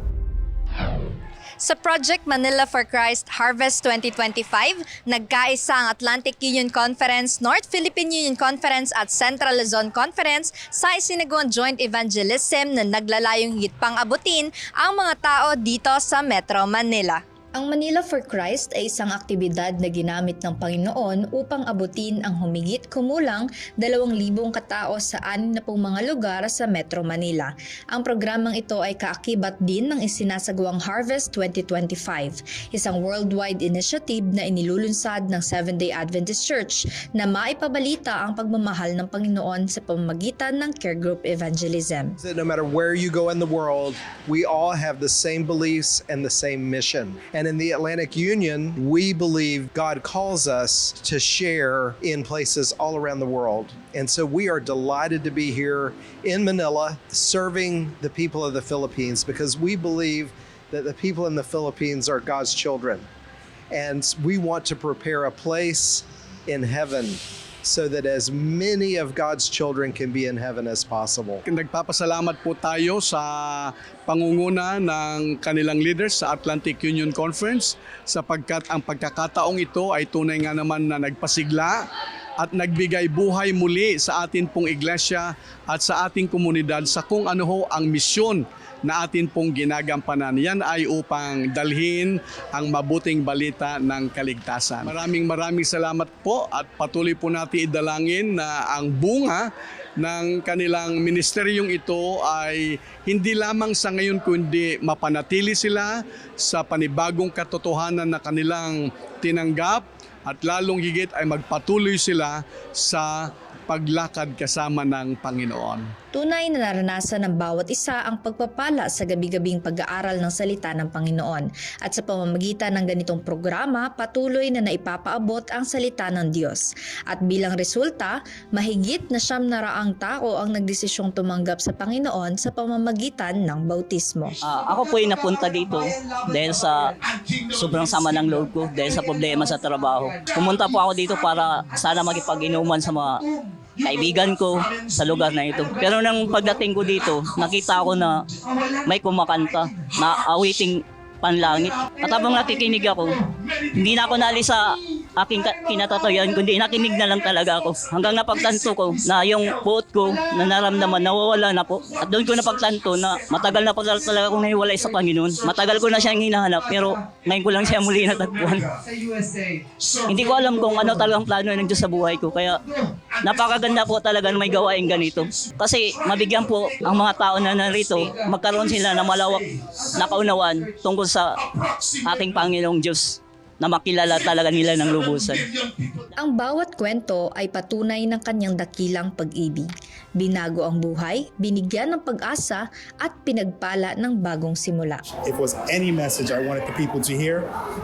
Sa Project Manila for Christ Harvest 2025, nagkaisa ang Atlantic Union Conference, North Philippine Union Conference at Central Luzon Conference sa isinagawang joint evangelism na naglalayong higit pang abutin ang mga tao dito sa Metro Manila. Ang Manila for Christ ay isang aktibidad na ginamit ng Panginoon upang abutin ang humigit kumulang 2,000 katao sa anim na pong mga lugar sa Metro Manila. Ang programang ito ay kaakibat din ng isinasagawang Harvest 2025, isang worldwide initiative na inilulunsad ng Seventh-day Adventist Church na maipabalita ang pagmamahal ng Panginoon sa pamamagitan ng care group evangelism. no matter where you go in the world, we all have the same beliefs and the same mission. And in the Atlantic Union, we believe God calls us to share in places all around the world. And so we are delighted to be here in Manila serving the people of the Philippines because we believe that the people in the Philippines are God's children. And we want to prepare a place in heaven so that as many of God's children can be in heaven as possible. Nagpapasalamat po tayo sa pangunguna ng kanilang leaders sa Atlantic Union Conference sapagkat ang pagkakataong ito ay tunay nga naman na nagpasigla at nagbigay buhay muli sa atin pong iglesia at sa ating komunidad sa kung ano ho ang misyon na atin pong ginagampanan. Yan ay upang dalhin ang mabuting balita ng kaligtasan. Maraming maraming salamat po at patuloy po natin idalangin na ang bunga ng kanilang ministeryong ito ay hindi lamang sa ngayon kundi mapanatili sila sa panibagong katotohanan na kanilang tinanggap at lalong higit ay magpatuloy sila sa paglakad kasama ng Panginoon. Tunay na naranasan ng bawat isa ang pagpapala sa gabi-gabing pag-aaral ng salita ng Panginoon at sa pamamagitan ng ganitong programa patuloy na naipapaabot ang salita ng Diyos. At bilang resulta, mahigit na siyam na raang tao ang nagdesisyong tumanggap sa Panginoon sa pamamagitan ng bautismo. Ah, ako po ay napunta dito dahil sa sobrang sama ng loob ko, dahil sa problema sa trabaho. Pumunta po ako dito para sana makipag-inuman sa mga kaibigan ko sa lugar na ito. Pero nang pagdating ko dito, nakita ko na may kumakanta na awiting panlangit. At habang nakikinig ako, hindi na ako naalis sa aking kinatatayan, kundi nakinig na lang talaga ako. Hanggang napagtanto ko na yung puot ko na naramdaman, nawawala na po. At doon ko napagtanto na matagal na pala talaga akong nahiwalay sa Panginoon. Matagal ko na siyang hinahanap, pero ngayon ko lang siya muli natagpuan. Hindi ko alam kung ano talagang plano ng Diyos sa buhay ko. Kaya napakaganda po talaga na may gawain ganito. Kasi mabigyan po ang mga tao na narito, magkaroon sila ng malawak na kaunawan tungkol sa ating Panginoong Diyos na makilala talaga nila ng lubusan. Ang bawat kwento ay patunay ng kanyang dakilang pag-ibig. Binago ang buhay, binigyan ng pag-asa at pinagpala ng bagong simula. If it was any message I wanted the people to hear,